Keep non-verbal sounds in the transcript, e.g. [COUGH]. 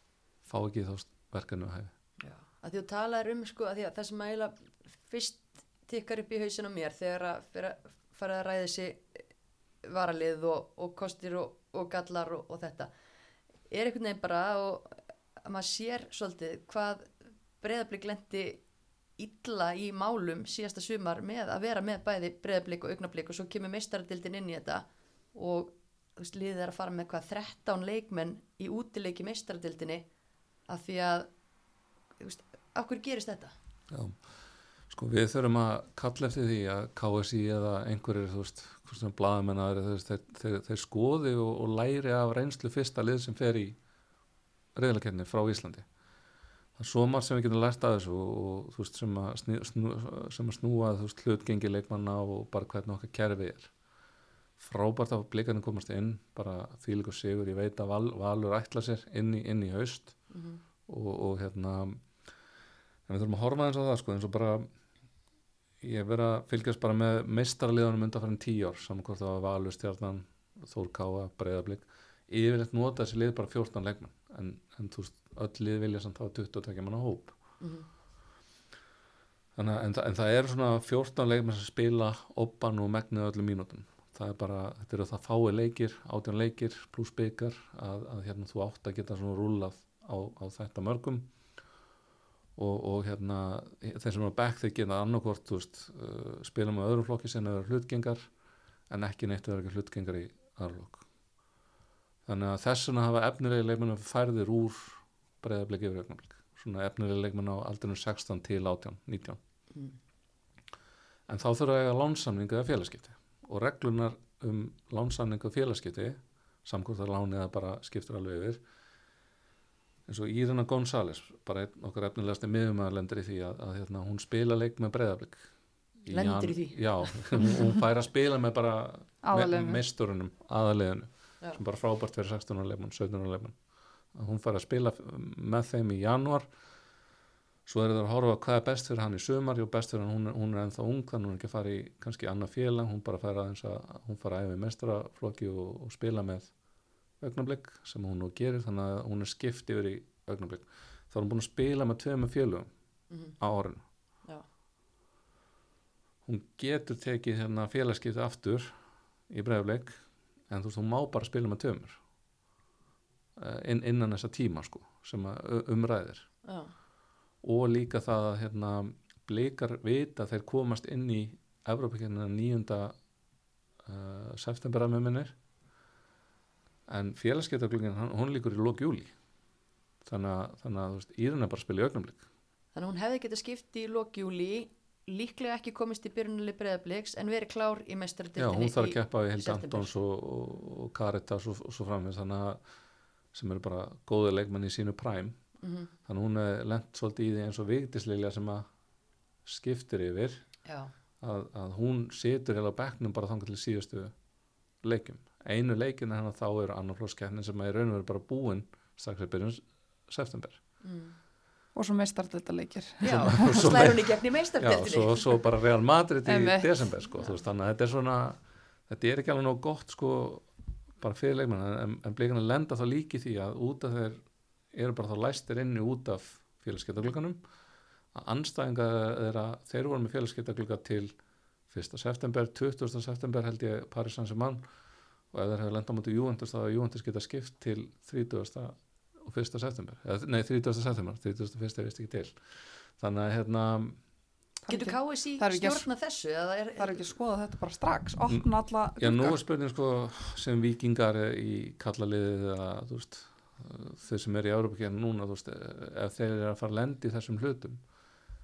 fá ekki þá verkefni að hæfi. Já, að því þú talaðir um sko að að það sem að fyrst tikkar upp í hausinu mér þegar að að fara að ræða þessi varalið og, og kostir og, og gallar og, og þetta er einhvern veginn bara og að maður sér svolítið hvað breyðablík lendi illa í málum síðasta sumar með að vera með bæði breyðablík og augnablík og svo kemur meistaradildin inn í þetta og þú veist, liðið er að fara með hvað 13 leikmenn í útileiki meistaradildinni af því að þú veist, hverju gerist þetta? Já, sko við þurfum að kalla eftir því að KSI eða einhverjir, þú veist, hvort sem blaðamennar þeir, þeir, þeir skoði og, og læri af reynslu fyrsta lið sem fer í reyðlakerni frá Íslandi það er svo margt sem við getum lært af þessu og, þú veist, sem að, snú, sem að snúa þú veist, hlutgengi leikmanna og bara hvernig okkar kerfi er frábært að blikarnir komast inn bara þvílik og sigur, ég veit að val, Valur ætla sér inn í, inn í haust Mm -hmm. og, og hérna en við þurfum að horfa eins á það sko eins og bara ég hef verið að fylgjast bara með meistarliðanum undanfærin tíu ár saman hvort það var Valur, Stjarnan, Þór Káa Breiðablík, yfirleitt nota þessi lið bara 14 leikmenn en, en þú veist, öll lið vilja samt hafa 22 manna hóp. Mm Þannig, að- en, en það eru svona 14 leikmenn sem spila oppan og megnið öllum mínútum. Það er bara, þetta eru það fái leikir 18 leikir pluss byggar að, að hérna þú átt að geta svona rúlað á, á þetta mörgum. Og, og hérna þeir sem eru back þeir geta annarkvort þú veist, uh, spila með öðrum flokki sem eru hlutgengar en ekki neitt verður ekki hlutgengar í aðrlokk þannig að þessuna hafa efnilegi leikmennu færðir úr breyðabliki yfir augnablik svona efnilegi leikmennu á aldrinu 16 til 18, 19 Mm. en þá þurfa að eiga lánsamningu eða félagskipti og reglunar um lánsamningu og félagskipti samkvæmt að láni eða bara skiptur alveg yfir eins og Írina González bara einn okkar efnilegasti miðumæður lendir í því að, að hérna, hún spila leik með breyðablik Lendir í því? Já, [LAUGHS] hún, fær að spila með bara Aðalliðinu. meisturunum, aðaliðinu Já. sem bara frábært fyrir 16 ára leikmann, 17 ára leikmann að hún fær að spila með þeim í janúar. Svo er það að horfa hvað er best fyrir hann í sumar. Jú best fyrir hann, hún er, hún er ennþá ung þannig hún er ekki að fara í kannski annað félag. Hún bara fær aðeins að hún fara að æfa í mestaraflokki og, og spila með augnablik sem hún nú gerir þannig að hún er skipt yfir í augnablik. Þá er hún búin að spila með tveimur félögum Mhm. á orðinu hún getur tekið hérna félagskipti aftur í bregðarleik en þú veist, hún má bara spila með tömur inn, innan þessa tíma sko, sem umræðir Já. og líka það að hérna, blikar vita þeir komast inn í Evrópakernina 9. Uh, september að með minnir en félagskiptaglugin hún líkur í lók júli þannig þannig að veist, Írun er bara að spila í augnumlik Þannig að hún hefði getað skipt í lokjúli, líklega ekki komist í byrjunali breyðabliks en verið klár í Já, mestaradildinni. hún þarf að keppa í í Hild september. Antons og, og, og Caritas og, og svo framvegis þannig að sem eru bara góði leikmenn í sínu præm Mm þannig að hún er lent svolítið í því eins og Vigdíslilja sem að skiptir yfir Já, að, að hún situr heila á bekknum bara þangar til síðustu leikum einu leikin hennar þá eru annarflókskeppnin sem er í raun og veru bara búin strax í byrjun september. Mm. og svo meistardölda leikir Já og svo [LAUGHS] slæður hún í gegn í Já, meistardildinni. svo, svo bara Real Madrid í desember sko, þú veist, þannig að þetta er svona þetta er ekki alveg nóg gott sko bara fyrir leikmann en, en blikana lenda þá líki því að út af þeir eru bara þá læstir inni út af félagskeptaglökanum að anstæðinga þeirra þeir voru með félagskeptaglöka til 1. september, 20. september held ég Paris Saint-Germain og ef þeir hefur lenda á mútið Juventus þá að Juventus geta skipt til 30. og 1. september eða, nei 30. september, 31. er vist ekki til þannig að hérna Getur KSI Það er ekki að- stjórna þessu? eða Er, það er ekki að skoða þetta bara strax opna alla Já, nú er spurning sko sem vikingar í kallaliðið eða þú veist þeir sem er í Európa núna veist ef þeir eru að fara að lendi í þessum hlutum